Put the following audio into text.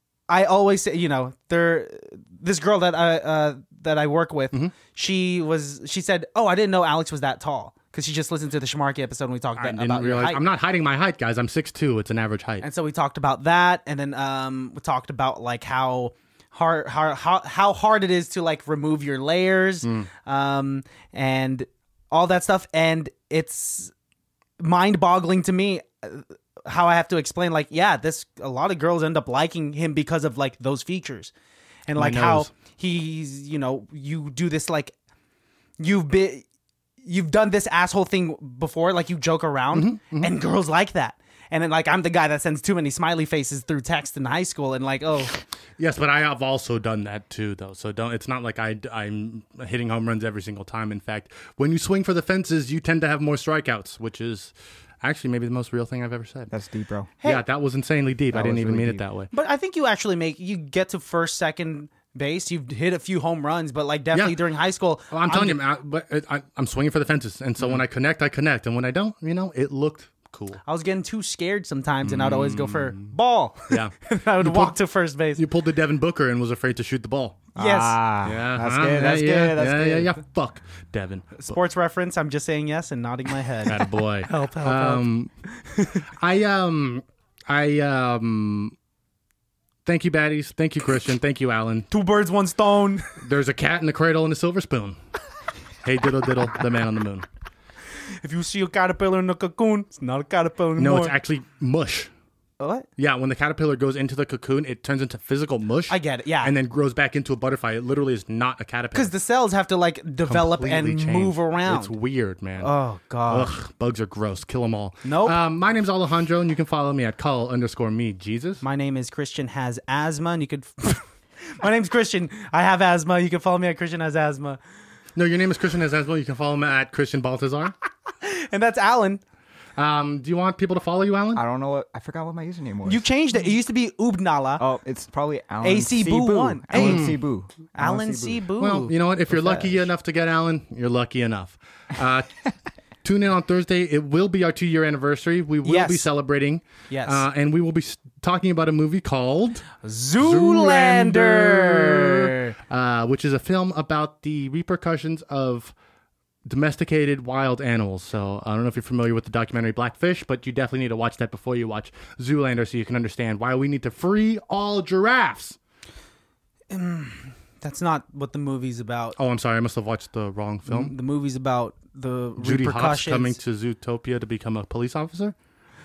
I always say, you know, there, this girl that I uh, that I work with, Mm-hmm. she was, she said, oh, I didn't know Alex was that tall because she just listened to the Shamarky episode and we talked I about didn't your realize. height. I'm not hiding my height, guys. I'm 6'2". It's an average height. and so we talked about that, and then um, we talked about like how. Hard, hard, how, how hard it is to like remove your layers, um, and all that stuff, and it's mind-boggling to me uh, how I have to explain like yeah this a lot of girls end up liking him because of like those features and like how nose. he's you know you do this like you've been you've done this asshole thing before like you joke around Mm-hmm, and girls like that and then like I'm the guy that sends too many smiley faces through text in high school and like oh Yes, but I have also done that too, though. So don't. It's not like I, am hitting home runs every single time. In fact, when you swing for the fences, you tend to have more strikeouts, which is actually maybe the most real thing I've ever said. That's deep, bro. yeah, that was insanely deep. I didn't was even really mean it deep. that way. but I think you actually make you get to first second base you've hit a few home runs but like definitely Yeah. during high school Well, I'm telling you, I, but it, I, I'm swinging for the fences, and Mm. so when I connect, I connect, and when I don't, you know, it looked cool. I was getting too scared sometimes, and I'd always go for ball. Mm. Yeah. I would walk to first base. You pulled the Devin Booker and was afraid to shoot the ball. yes. Ah, that's huh? good. That's yeah, good. That's yeah, good. yeah, yeah. Fuck Devin. Sports reference. I'm just saying yes and nodding my head. Atta boy. help, help, um, I um, I um, thank you, baddies. Thank you, Christian. Thank you, Alan. Two birds, one stone. There's a cat in a cradle and a silver spoon. Hey, diddle diddle, the man on the moon. If you see a caterpillar in a cocoon, it's not a caterpillar No, anymore. it's actually mush. what? Yeah, when the caterpillar goes into the cocoon, it turns into physical mush. I get it, yeah. and then grows back into a butterfly. It literally is not a caterpillar. Because the cells have to like develop and Completely move changed. around. It's weird, man. oh god. Ugh, bugs are gross. Kill them all. Nope. Um, my name's Alejandro, and you can follow me at call underscore me Jesus. My name is Christian has asthma, and you could. my name's Christian. I have asthma. You can follow me at Christian has asthma, No, your name is Christian as well. You can follow him at Christian Baltazar. and that's Alan. Um, do you want people to follow you, Alan? I don't know what I forgot what my username was. You changed it. It used to be Ubnala. oh, it's probably Alan AC Boo Boo. one. Alan Hey. C. Boo. Alan C. Boo. well, you know what? If you're lucky enough to get Alan, you're lucky enough. Uh, tune in on Thursday. It will be our two year anniversary. We will Yes. be celebrating. Yes. Uh, and we will be s- talking about a movie called Zoolander. uh, which is a film about the repercussions of domesticated wild animals. So I don't know if you're familiar with the documentary Blackfish, but you definitely need to watch that before you watch Zoolander so you can understand why we need to free all giraffes. That's not what the movie's about. Oh, I'm sorry. I must have watched the wrong film. The movie's about the Judy Hopps repercussions. coming to Zootopia to become a police officer.